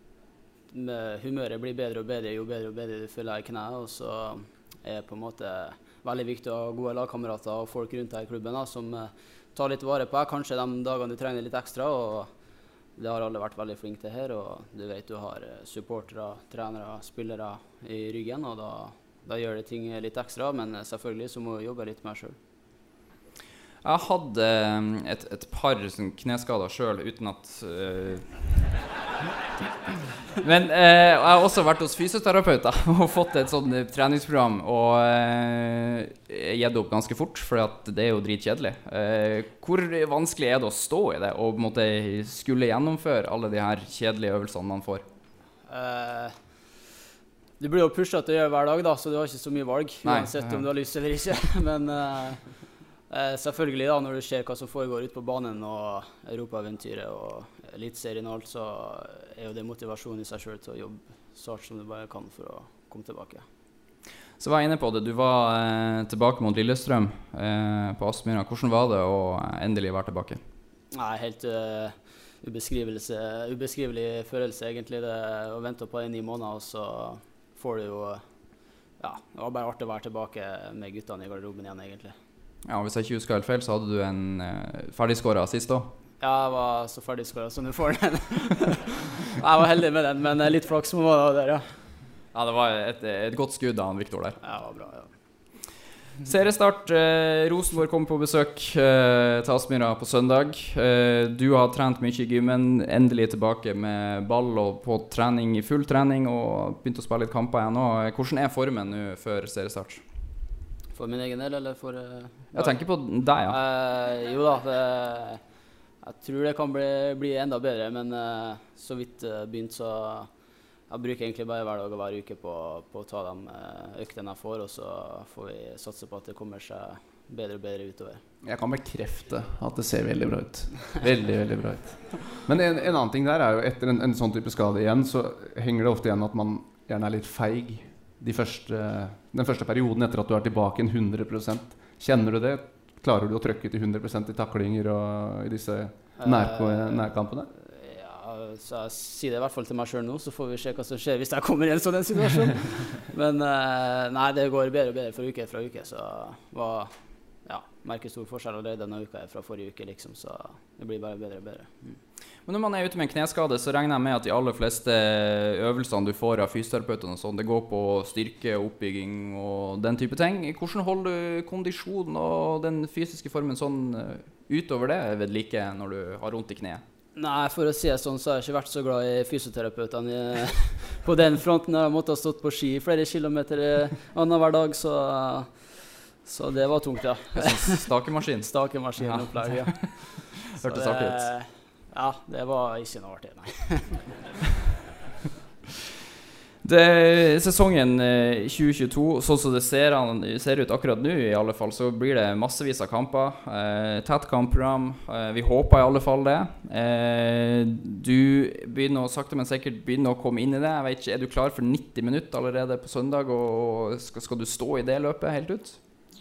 med humøret blir bedre og bedre jo bedre og bedre du føler deg i kneet. Og så er på en måte veldig viktig å ha gode lagkamerater og folk rundt deg i klubben da, som eh, tar litt vare på deg. Kanskje de dagene du trenger litt ekstra. og Det har alle vært veldig flinke til her. og Du vet du har eh, supportere, trenere, spillere i ryggen. og da, da gjør det ting litt ekstra, men eh, selvfølgelig så må du jobbe litt mer sjøl. Jeg hadde et, et par sånn kneskader sjøl uten at eh, Men eh, jeg har også vært hos fysioterapeuter og fått et sånt eh, treningsprogram og eh, gitt opp ganske fort, for det er jo dritkjedelig. Eh, hvor vanskelig er det å stå i det og på en måte skulle gjennomføre alle de her kjedelige øvelsene man får? Eh, du blir jo pusha til å gjøre hver dag, da, så du har ikke så mye valg. Nei, Uansett om du har lyst eller ikke. Men eh, eh, selvfølgelig, da, når du ser hva som foregår ute på banen og europaeventyret og Eliteserien og alt, så er jo det motivasjon i seg sjøl til å jobbe så hardt som du bare kan for å komme tilbake. Så var jeg inne på det. Du var eh, tilbake mot Lillestrøm eh, på Aspmyra. Hvordan var det å endelig være tilbake? Nei, helt uh, ubeskrivelig følelse, egentlig. Det, å vente på det i ni måneder, og så får du jo Ja, det var bare artig å være tilbake med guttene i garderoben igjen, egentlig. Ja, Hvis jeg ikke husker helt feil, så hadde du en eh, ferdigskåra assist òg. Ja, jeg var så ferdigskåra som du får den. jeg var heldig med den, men litt flaks må være der, ja. Ja, det var et, et godt skudd av Viktor der. Ja, det var bra, ja. Seriestart. Eh, Rosenborg kommer på besøk eh, til Aspmyra på søndag. Eh, du har trent mye i gymmen, endelig tilbake med ball og på trening i full trening og begynt å spille litt kamper igjen nå. Hvordan er formen nå før seriestart? For min egen del, eller for uh, Jeg tenker på deg, ja. Eh, jo da, det, jeg tror det kan bli, bli enda bedre, men uh, så vidt uh, begynt, så jeg bruker egentlig bare hver dag og hver uke på, på å ta de eh, øktene jeg får, og så får vi satse på at det kommer seg bedre og bedre utover. Jeg kan bekrefte at det ser veldig bra ut. Veldig, veldig bra ut. Men en, en annen ting der er jo etter en, en sånn type skade igjen, så henger det ofte igjen at man gjerne er litt feig de første, den første perioden etter at du er tilbake en 100% Kjenner du det? Klarer du å trykke til 100% i taklinger og i disse nærk nærkampene? Ja, så jeg sier det i hvert fall til meg sjøl nå, så får vi se hva som skjer hvis jeg kommer i en sånn situasjon. Men eh, nei, det går bedre og bedre fra uke fra uke, så var, ja, merker stor forskjell allerede denne uka fra forrige uke, liksom, så det blir bare bedre og bedre. Mm. Men når man er ute med en kneskade, så regner jeg med at de aller fleste øvelsene du får av fysioterapeutene, og sånn, det går på styrke, oppbygging og den type ting. Hvordan holder du kondisjonen og den fysiske formen sånn eh, utover det ved like når du har vondt i kneet? Nei, for å si det sånn, så har jeg ikke vært så glad i fysioterapeutene på den fronten. Jeg har måttet stått på ski flere kilometer eh, annenhver dag, så, så det var tungt, ja. Stakemaskin. Stakemaskinopplegg, ja. Så Hørtes det- artig ut. Ja, det var ikke noe artig, nei. Det, sesongen eh, 2022, sånn som det ser, ser ut akkurat nå, i alle fall, så blir det massevis av kamper. Eh, tett kampprogram. Eh, vi håper i alle fall det. Eh, du begynner å sakte, men sikkert begynner å komme inn i det. Jeg ikke, Er du klar for 90 minutter allerede på søndag? Og skal, skal du stå i det løpet helt ut?